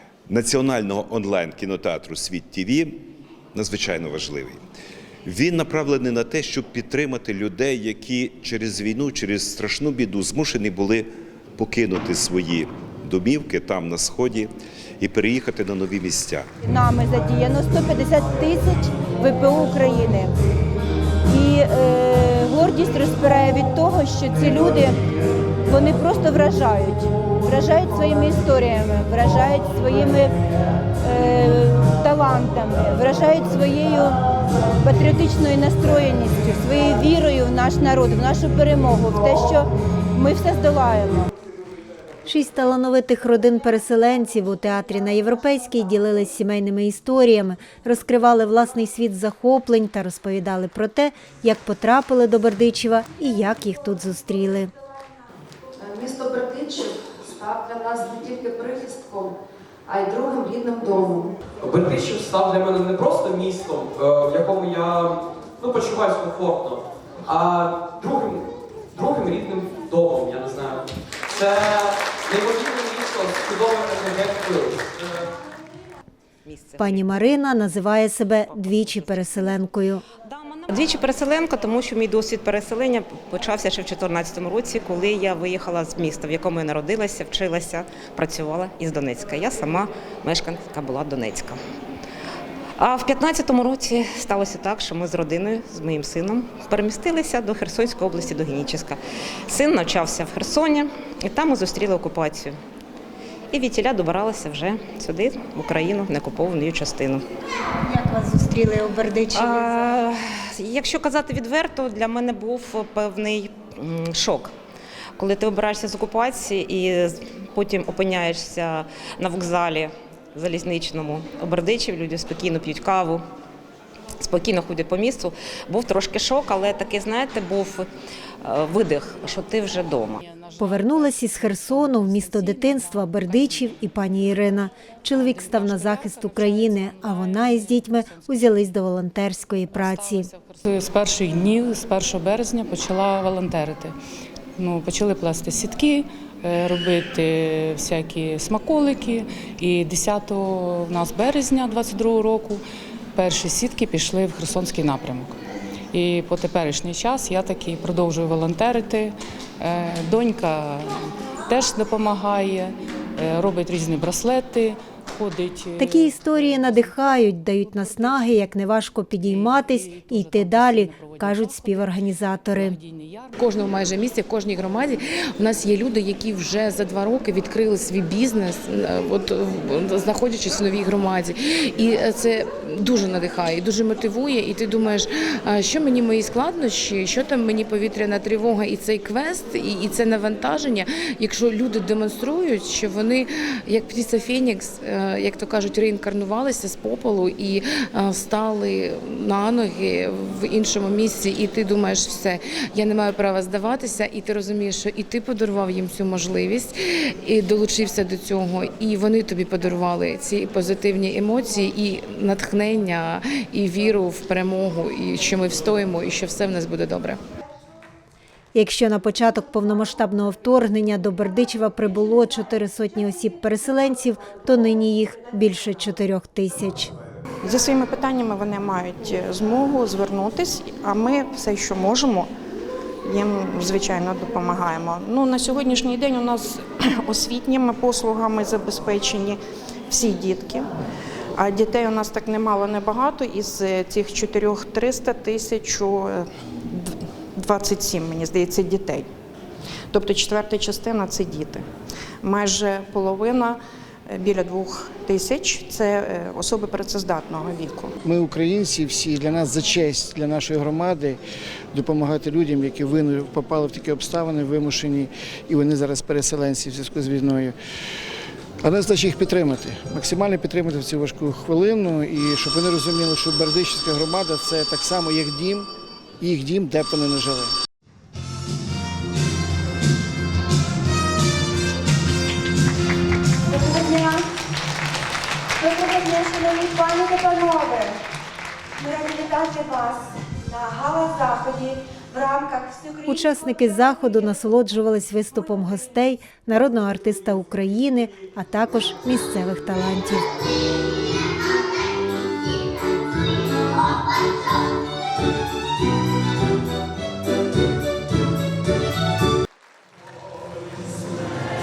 національного онлайн кінотеатру Світ ТВ, надзвичайно важливий. Він направлений на те, щоб підтримати людей, які через війну, через страшну біду змушені були покинути свої домівки там на сході і переїхати на нові місця. Нами задіяно 150 тисяч ВПО України. І е, гордість розпирає від того, що ці люди вони просто вражають, вражають своїми історіями, вражають своїми е, талантами, вражають своєю патріотичною настроєністю, своєю вірою в наш народ, в нашу перемогу, в те, що ми все здолаємо. Шість талановитих родин переселенців у театрі на Європейській ділились сімейними історіями, розкривали власний світ захоплень та розповідали про те, як потрапили до Бердичева і як їх тут зустріли. Місто Бердичів став для нас не тільки прихистком, а й другим рідним домом. Бердичів став для мене не просто містом, е, в якому я ну, почуваюся комфортно, а другим, другим рідним домом, я не знаю. Це неймовірне місто з чудовою енергетикою. Пані Марина називає себе двічі переселенкою. Двічі переселенка, тому що мій досвід переселення почався ще в 2014 році, коли я виїхала з міста, в якому я народилася, вчилася, працювала із Донецька. Я сама мешканка була Донецька. А в 2015 році сталося так, що ми з родиною, з моїм сином, перемістилися до Херсонської області, до Геніческа. Син навчався в Херсоні, і там ми зустріли окупацію. І відтіля добиралася вже сюди, в Україну, в неокуповану її частину. Як вас зустріли у Бердичеві? Якщо казати відверто, для мене був певний шок. Коли ти обираєшся з окупації і потім опиняєшся на вокзалі залізничному у Бердичів, люди спокійно п'ють каву, спокійно ходять по місту. Був трошки шок, але такий, знаєте, був е, видих, що ти вже вдома. Повернулась із Херсону в місто дитинства Бердичів і пані Ірина. Чоловік став на захист України, а вона із дітьми узялись до волонтерської праці. З перших днів, з 1 березня, почала волонтерити. Ну, почали плести сітки, е, робити всякі смаколики. І 10 в нас березня 22 року перші сітки пішли в Херсонський напрямок. І по теперішній час я таки продовжую волонтерити. Е, Донька теж допомагає, е, робить різні браслети, ходить. е, Такі історії надихають, дають наснаги, як неважко підійматись і йти далі, кажуть співорганізатори. В кожному майже місті, в кожній громаді у нас є люди, які вже за два роки відкрили свій бізнес, е, от знаходячись в новій громаді. І е, це дуже надихає, дуже мотивує. І ти думаєш, що мені мої складнощі, що там мені повітряна тривога, і цей квест, і, і це навантаження. Якщо люди демонструють, що вони як птиця Фенікс, як то кажуть, реінкарнувалися з попелу і е, стали на ноги в іншому місці, і ти думаєш, все, я не маю права здаватися, і ти розумієш, що і ти подарував їм цю можливість, і долучився до цього, і вони тобі подарували ці позитивні емоції, і натхнення, і віру в перемогу, і що ми встоїмо, і що все в нас буде добре. Якщо на початок повномасштабного вторгнення до Бердичева прибуло чотири сотні осіб переселенців, то нині їх більше чотирьох тисяч. Зі своїми питаннями вони мають змогу звернутись, а ми все, що можемо, їм звичайно допомагаємо. Ну на сьогоднішній день у нас освітніми послугами забезпечені всі дітки. А дітей у нас так немало небагато. Із цих 4300 тисяч 27, мені здається, дітей. Тобто четверта частина це діти. Майже половина е, біля двох тисяч це е, особи працездатного віку. Ми, українці, всі для нас за честь для нашої громади допомагати людям, які попали в такі обставини, вимушені, і вони зараз переселенці в зв'язку з війною. А нас значить їх підтримати, максимально підтримати в цю важку хвилину, і щоб вони розуміли, що Бердичівська громада це так само як дім, їх дім, де б вони не жили. Доброго дня, Доброго пані та панове. Ми раді вітати вас на гала заході. В рамках учасники заходу насолоджувались виступом гостей, народного артиста України, а також місцевих талантів.